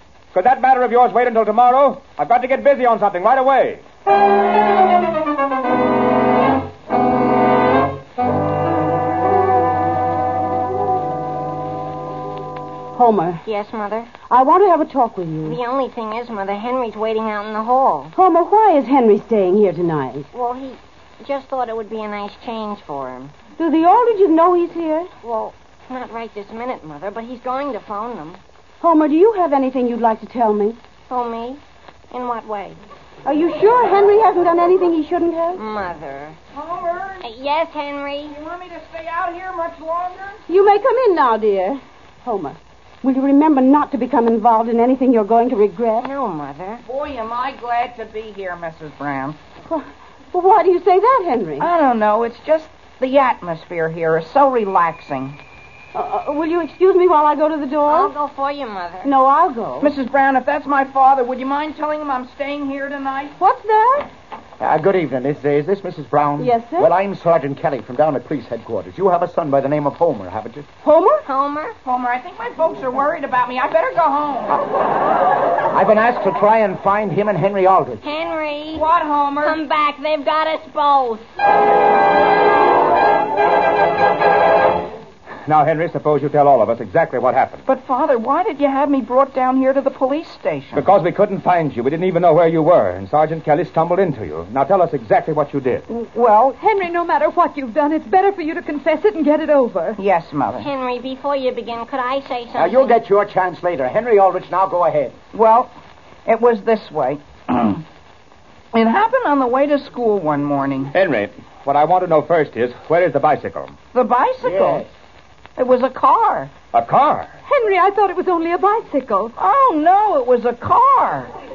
Could that matter of yours wait until tomorrow? I've got to get busy on something right away. Homer, Yes, Mother. I want to have a talk with you. The only thing is, Mother, Henry's waiting out in the hall. Homer, why is Henry staying here tonight? Well, he just thought it would be a nice change for him. Do the Aldridges know he's here? Well, not right this minute, Mother, but he's going to phone them. Homer, do you have anything you'd like to tell me? Phone me? In what way? Are you sure Henry hasn't done anything he shouldn't have? Mother. Homer, Uh, yes, Henry. you want me to stay out here much longer? You may come in now, dear. Homer, will you remember not to become involved in anything you're going to regret? No, Mother. Boy, am I glad to be here, Mrs. Brown. Well, why do you say that, Henry? I don't know. It's just the atmosphere here is so relaxing. Uh, uh, will you excuse me while I go to the door? I'll go for you, Mother. No, I'll go. Mrs. Brown, if that's my father, would you mind telling him I'm staying here tonight? What's that? Uh, good evening. Is, is this Mrs. Brown? Yes, sir. Well, I'm Sergeant Kelly from down at police headquarters. You have a son by the name of Homer, haven't you? Homer? Homer? Homer, I think my folks are worried about me. I better go home. I've been asked to try and find him and Henry Aldrich. Henry? What, Homer? Come back. They've got us both. Now, Henry, suppose you tell all of us exactly what happened. But, Father, why did you have me brought down here to the police station? Because we couldn't find you. We didn't even know where you were, and Sergeant Kelly stumbled into you. Now tell us exactly what you did. Well, Henry, no matter what you've done, it's better for you to confess it and get it over. yes, Mother. Henry, before you begin, could I say something? Now, you'll get your chance later. Henry Aldrich, now go ahead. Well, it was this way. it happened on the way to school one morning. Henry, what I want to know first is where is the bicycle? The bicycle. Yes. It was a car. A car. Henry, I thought it was only a bicycle. Oh, no, it was a car.